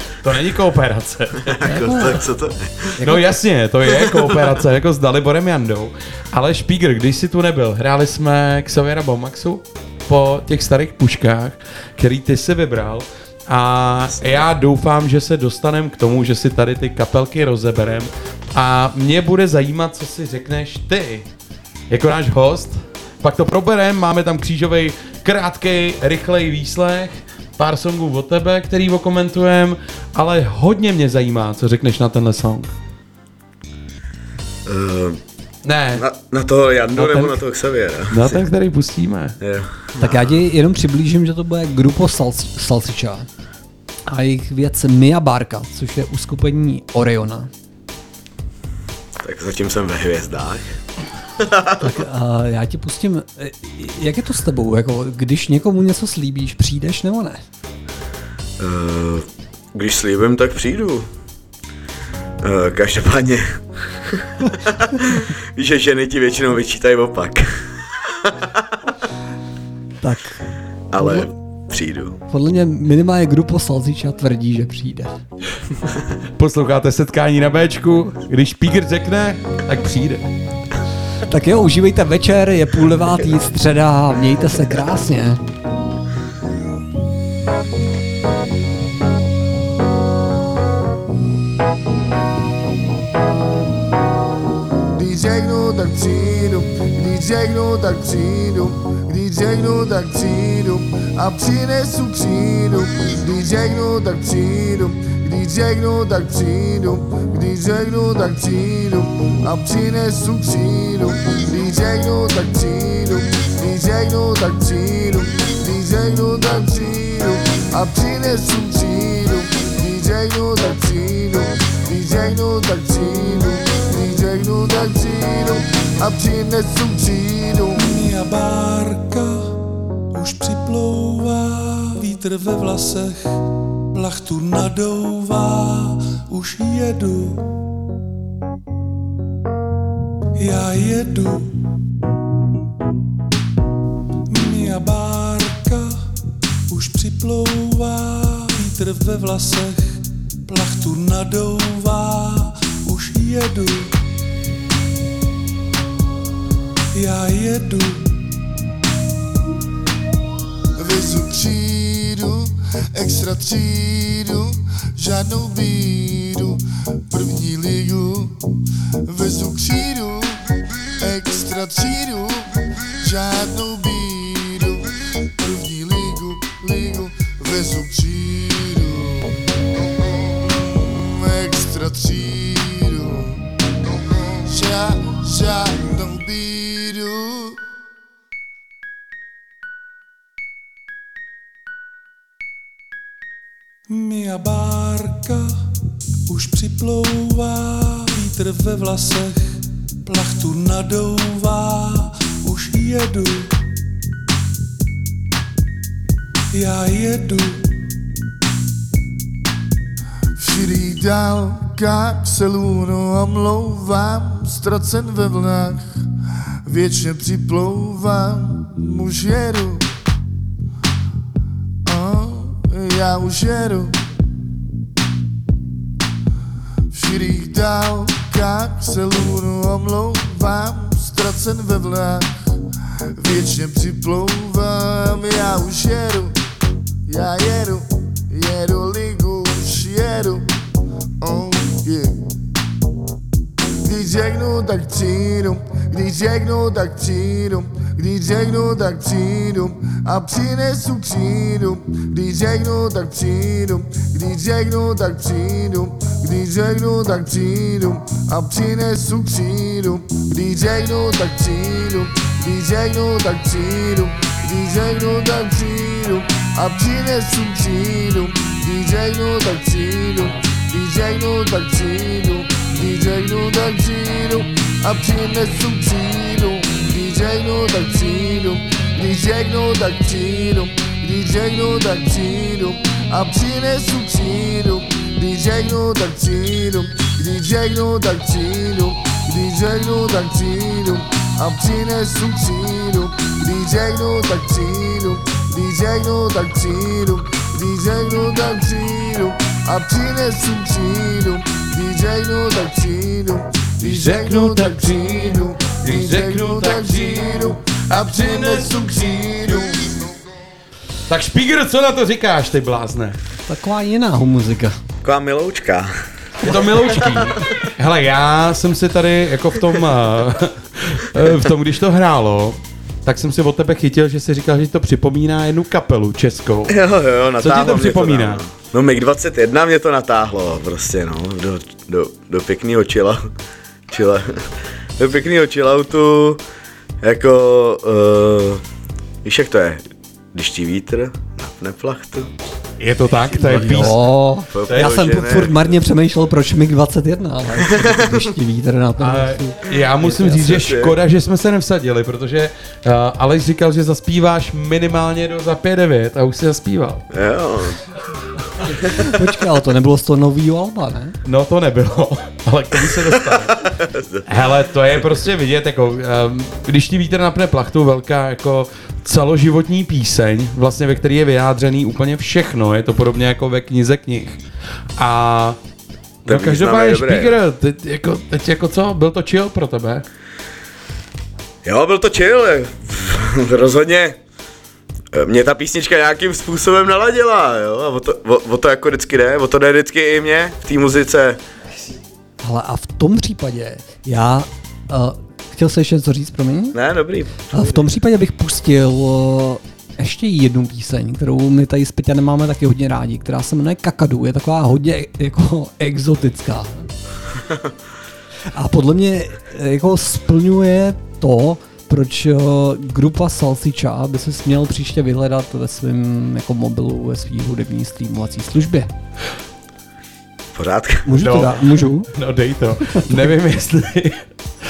To není kooperace. Jako, tak co to No jasně, to je kooperace jako s Daliborem Jandou. Ale Špígr, když si tu nebyl, hráli jsme Xaviera Bomaxu po těch starých puškách, který ty si vybral. A já doufám, že se dostaneme k tomu, že si tady ty kapelky rozeberem. A mě bude zajímat, co si řekneš ty, jako náš host. Pak to proberem, máme tam křížový krátký, rychlej výslech, pár songů od tebe, který okomentujeme, ale hodně mě zajímá, co řekneš na tenhle song. Uh, ne. Na, na toho Jandu Na nebo ten- na toho Xaviera? Na ten, který pustíme. Jo. Tak já ti jenom přiblížím, že to bude Grupo Salsicha a jejich věc Mia Barka, což je uskupení Oriona. Tak zatím jsem ve hvězdách. Tak uh, já ti pustím, eh, jak je to s tebou, jako když někomu něco slíbíš, přijdeš nebo ne? Uh, když slíbím, tak přijdu. Uh, každopádně, víš, že ženy ti většinou vyčítají opak. Tak. Ale přijdu. Podle mě minimálně Grupo Salziča tvrdí, že přijde. Posloucháte setkání na Bčku, když Pígr řekne, tak přijde. Tak jo, užívejte večer, je půl devátý středa, mějte se krásně. Když řeknu, tak přijdu, když řeknu, tak přijdu, když řeknu, tak přijdu a přinesu křídu. Když řeknu, tak přijdu, když řeknu, tak přijdu, když řeknu, tak přijdu a přinesu křídu. Když řeknu, tak přijdu, když řeknu, tak přijdu, když řeknu, tak přijdu a přinesu křídu. Když řeknu, tak přijdu, když řeknu, tak přijdu, když řeknu, tak přijdu a přinesu křídu. Mia bárka už připlouvá, vítr ve vlasech, plachtu nadouvá, už jedu. Já jedu. Mia bárka už připlouvá, vítr ve vlasech, plachtu nadouvá, už jedu. Já jedu. Vezu třídu, extra třídu, žádnou bídu, první ligu. Vezu křídu, extra třídu, žádnou bídu, první ligu, ligu. Vezu křídu, extra třídu, žádnou bídu. Mia bárka už připlouvá, vítr ve vlasech, plachtu nadouvá, už jedu. Já jedu. V širých dálkách se lůnu omlouvám, ztracen ve vlnách, věčně připlouvám, už jedu. Já už jedu. V širých dálkách se lůnu omlouvám, ztracen ve vlnách, věčně připlouvám, já už jedu. Já jedu, jedu ligu, už jedu. Oh yeah. Když řeknu, tak přijdu, když řeknu, tak přijdu, když řeknu, tak přijdu a přinesu křídu. Když řeknu, tak přijdu, když řeknu, tak přijdu, když řeknu, tak přijdu a přinesu křídu. Když řeknu, tak přijdu, když řeknu, tak přijdu, když řeknu, tak přijdu. Když řeknu, tak přijdu, když řeknu, tak přijdu, přijdu a přinesu křídu. Když řeknu, tak přijdu, když řeknu, tak přijdu, když řeknu, tak přijdu a přinesu křídu. Když řeknu, tak přijdu, když řeknu, tak přijdu, když řeknu, tak přijdu a přinesu přijdu, když řeknu, tak přijdu, když řeknu, tak přijdu. Když řeknu, tak přijdu, a přinesu křídu. Tak Špígr, co na to říkáš, ty blázne? Taková jiná muzika. Taková miloučka. Je to miloučký. Hele, já jsem si tady jako v tom, eh, v tom, když to hrálo, tak jsem si od tebe chytil, že si říkal, že to připomíná jednu kapelu českou. Jo, jo, natáhlo Co ti to mě připomíná? tam. No MiG-21 mě to natáhlo, prostě no, do, do, do pěkného chilla, chilla, do pěkného chilloutu, jako, uh, víš jak to je, když ti vítr napne plachtu. Je to tak? To je pís. Jo, To já jsem položené. furt marně přemýšlel, proč MiG-21, ale když ti vítr na to. Ale já musím říct, že škoda, že jsme se nevsadili, protože uh, Aleš říkal, že zaspíváš minimálně do za 5-9 a už si zaspíval. Jo. Počkej, ale to nebylo z toho novýho alba, ne? No to nebylo, ale k tomu se dostane. Hele, to je prostě vidět, jako, um, když ti vítr napne plachtu, velká jako celoživotní píseň, vlastně ve které je vyjádřený úplně všechno, je to podobně jako ve knize knih. A no, každopádně. Špígr, teď jako, teď jako co, byl to chill pro tebe? Jo, byl to chill, rozhodně. Mě ta písnička nějakým způsobem naladila, jo, a o to, o, o to jako vždycky jde, o to jde vždycky i mě v té muzice. Ale a v tom případě já... Uh, chtěl jsi ještě něco říct, promiň? Ne, dobrý. A v tom případě bych pustil uh, ještě jednu píseň, kterou my tady s Peťanem máme taky hodně rádi, která se jmenuje Kakadu, je taková hodně jako exotická. A podle mě eh, jako splňuje to, proč uh, grupa Salsicha by se měl příště vyhledat ve svém jako mobilu, ve své hudební streamovací službě. Pořádku. Můžu to dát? Můžu? No dej to. Nevím, jestli